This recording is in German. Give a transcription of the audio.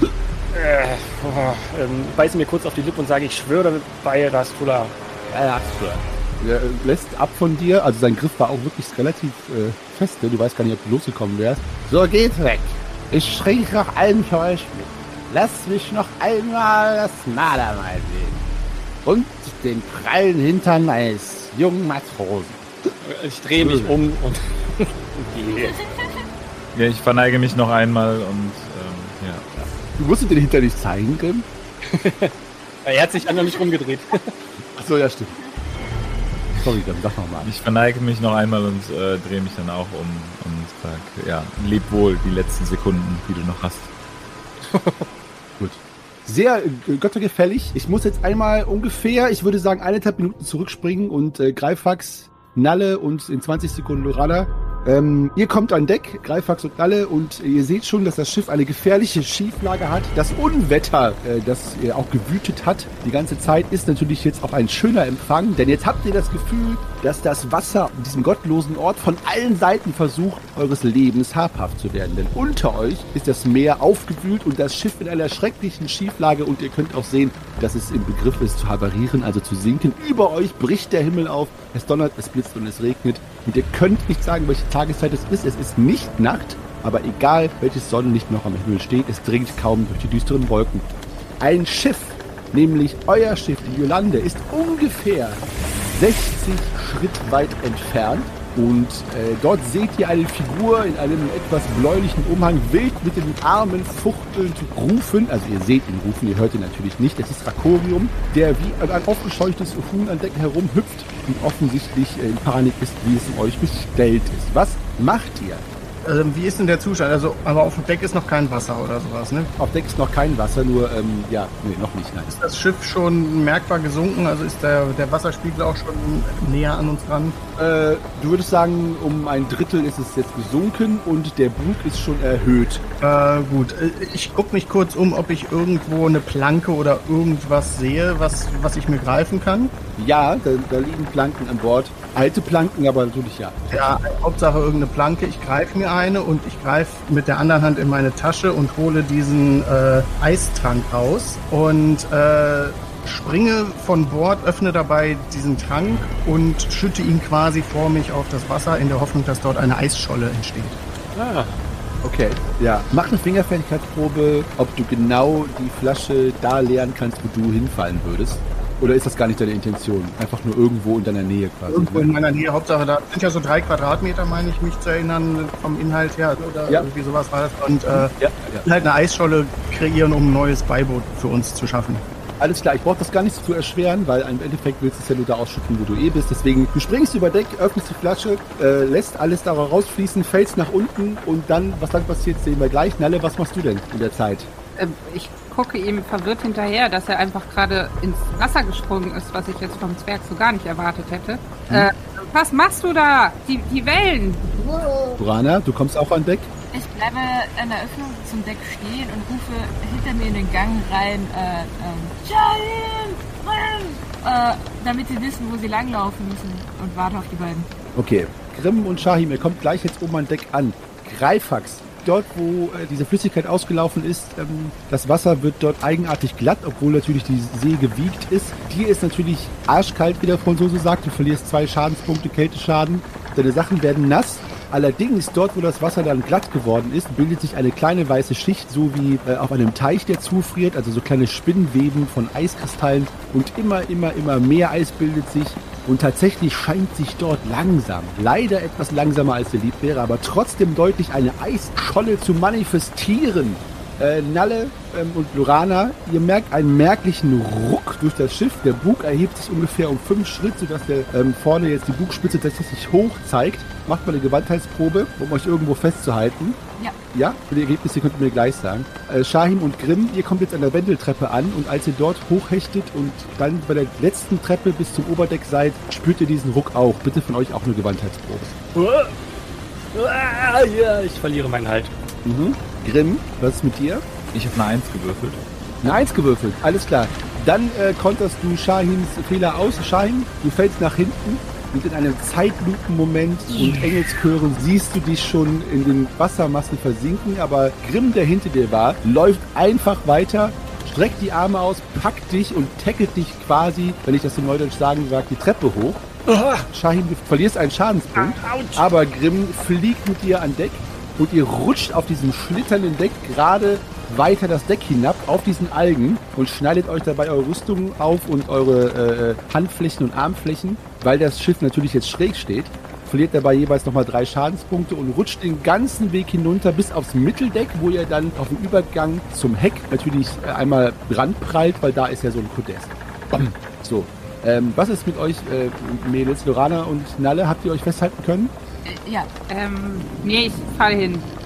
äh, oh, ähm, beiße mir kurz auf die Lippe und sage, ich schwöre bei Rastula. Ja, schwört. Er äh, lässt ab von dir, also sein Griff war auch wirklich relativ äh, feste. Du weißt gar nicht, ob du losgekommen wärst. So geht weg. Ich schränke noch einen für euch mit. Lasst mich noch einmal das Malermal sehen. Und den prallen Hintern eines jungen Matrosen. Ich drehe mich um und, gehe. Ja, ich verneige mich noch einmal und ähm, ja. Du musst ihn den hinter dich zeigen, Grimm. Er hat sich an mich rumgedreht. Achso, ja, stimmt. Sorry, Grimm, sag nochmal. Ich verneige mich noch einmal und äh, drehe mich dann auch um und sag, ja, leb wohl die letzten Sekunden, die du noch hast. Gut. Sehr äh, göttergefällig. Ich muss jetzt einmal ungefähr, ich würde sagen, eineinhalb Minuten zurückspringen und äh, Greifax, Nalle und in 20 Sekunden Lorana. Ähm, ihr kommt an Deck, Greifax und Nalle, und ihr seht schon, dass das Schiff eine gefährliche Schieflage hat. Das Unwetter, äh, das äh, auch gewütet hat die ganze Zeit, ist natürlich jetzt auch ein schöner Empfang, denn jetzt habt ihr das Gefühl, dass das Wasser an diesem gottlosen Ort von allen Seiten versucht, eures Lebens habhaft zu werden. Denn unter euch ist das Meer aufgewühlt und das Schiff in einer schrecklichen Schieflage und ihr könnt auch sehen, dass es im Begriff ist zu havarieren, also zu sinken. Über euch bricht der Himmel auf, es donnert, es blitzt und es regnet und ihr könnt nicht sagen, welche Tageszeit es ist. Es ist nicht Nacht, aber egal welches Sonnenlicht noch am Himmel steht, es dringt kaum durch die düsteren Wolken. Ein Schiff, nämlich euer Schiff, die Yolande, ist ungefähr 60 Schritt weit entfernt. Und äh, dort seht ihr eine Figur in einem etwas bläulichen Umhang, wild mit den Armen fuchtelnd rufen. Also ihr seht ihn rufen, ihr hört ihn natürlich nicht. Es ist Rakorium, der wie ein aufgescheuchtes Huhn an Decken herumhüpft und offensichtlich in Panik ist, wie es um euch bestellt ist. Was macht ihr? Ähm, wie ist denn der Zustand? Also, aber auf dem Deck ist noch kein Wasser oder sowas, ne? Auf Deck ist noch kein Wasser, nur, ähm, ja, nee, noch nicht, nein. Ist das Schiff schon merkbar gesunken? Also ist der, der Wasserspiegel auch schon näher an uns dran? Äh, du würdest sagen, um ein Drittel ist es jetzt gesunken und der Bug ist schon erhöht. Äh, gut. Äh, Ich gucke mich kurz um, ob ich irgendwo eine Planke oder irgendwas sehe, was, was ich mir greifen kann. Ja, da, da liegen Planken an Bord. Alte Planken, aber natürlich ja. Ja, Hauptsache irgendeine Planke. Ich greife mir eine und ich greife mit der anderen Hand in meine Tasche und hole diesen äh, Eistrank raus und äh, springe von Bord, öffne dabei diesen Trank und schütte ihn quasi vor mich auf das Wasser in der Hoffnung, dass dort eine Eisscholle entsteht. Ah, Okay, ja. Mach eine Fingerfertigkeitsprobe, ob du genau die Flasche da leeren kannst, wo du hinfallen würdest. Oder ist das gar nicht deine Intention? Einfach nur irgendwo in deiner Nähe quasi. Irgendwo ne? in meiner Nähe, Hauptsache da sind ja so drei Quadratmeter, meine ich mich zu erinnern, vom Inhalt her oder Ja. irgendwie sowas war das. Und äh, Ja, ja. halt eine Eisscholle kreieren, um ein neues Beiboot für uns zu schaffen. Alles klar, ich brauche das gar nicht zu erschweren, weil im Endeffekt willst du es ja nur da ausschütten, wo du eh bist. Deswegen, du springst über Deck, öffnest die Flasche, äh, lässt alles da rausfließen, fällst nach unten und dann, was dann passiert, sehen wir gleich. Nalle, was machst du denn in der Zeit? Ähm, Ich gucke ihm verwirrt hinterher, dass er einfach gerade ins Wasser gesprungen ist, was ich jetzt vom Zwerg so gar nicht erwartet hätte. Äh, was machst du da? Die, die Wellen. Burana, du kommst auch an Deck? Ich bleibe an der Öffnung zum Deck stehen und rufe hinter mir in den Gang rein, äh, ähm! Grimm! Äh, damit sie wissen, wo sie langlaufen müssen und warte auf die beiden. Okay. Grimm und Shahim, ihr kommt gleich jetzt oben an Deck an. Greifax. Dort, wo äh, diese Flüssigkeit ausgelaufen ist, ähm, das Wasser wird dort eigenartig glatt, obwohl natürlich die See gewiegt ist. Dir ist natürlich arschkalt, wie der Franzose sagt. Du verlierst zwei Schadenspunkte Kälteschaden. Deine Sachen werden nass. Allerdings, dort, wo das Wasser dann glatt geworden ist, bildet sich eine kleine weiße Schicht, so wie äh, auf einem Teich, der zufriert, also so kleine Spinnweben von Eiskristallen. Und immer, immer, immer mehr Eis bildet sich. Und tatsächlich scheint sich dort langsam, leider etwas langsamer als lieb wäre, aber trotzdem deutlich eine Eisscholle zu manifestieren. Äh, Nalle ähm, und Lorana, ihr merkt einen merklichen Ruck durch das Schiff. Der Bug erhebt sich ungefähr um fünf Schritt, sodass der ähm, vorne jetzt die Bugspitze tatsächlich hoch zeigt. Macht mal eine Gewandheitsprobe, um euch irgendwo festzuhalten. Ja. Ja, für die Ergebnisse könnt ihr mir gleich sagen. Äh, Shahim und Grimm, ihr kommt jetzt an der Wendeltreppe an und als ihr dort hochhechtet und dann bei der letzten Treppe bis zum Oberdeck seid, spürt ihr diesen Ruck auch. Bitte von euch auch eine Gewandheitsprobe. Uah. Uah, ja, ich verliere meinen Halt. Mhm. Grimm, was ist mit dir? Ich habe eine Eins gewürfelt. Eine Eins gewürfelt, alles klar. Dann äh, konterst du Shahims Fehler aus. Shahim, du fällst nach hinten und in einem Zeitlupenmoment und Engelschören siehst du dich schon in den Wassermassen versinken, aber Grimm, der hinter dir war, läuft einfach weiter, streckt die Arme aus, packt dich und tackelt dich quasi, wenn ich das in Neudeutsch sagen sage, die Treppe hoch. Shahim, du verlierst einen Schadenspunkt, aber Grimm fliegt mit dir an Deck und ihr rutscht auf diesem schlitternden Deck gerade weiter das Deck hinab auf diesen Algen und schneidet euch dabei eure Rüstung auf und eure äh, Handflächen und Armflächen, weil das Schiff natürlich jetzt schräg steht. Verliert dabei jeweils nochmal drei Schadenspunkte und rutscht den ganzen Weg hinunter bis aufs Mitteldeck, wo ihr dann auf dem Übergang zum Heck natürlich äh, einmal brandprallt, weil da ist ja so ein Podest. Bam. So. Ähm, was ist mit euch, äh, Mädels, Lorana und Nalle? Habt ihr euch festhalten können? Äh, ja. Ähm, nee, ich falle hin.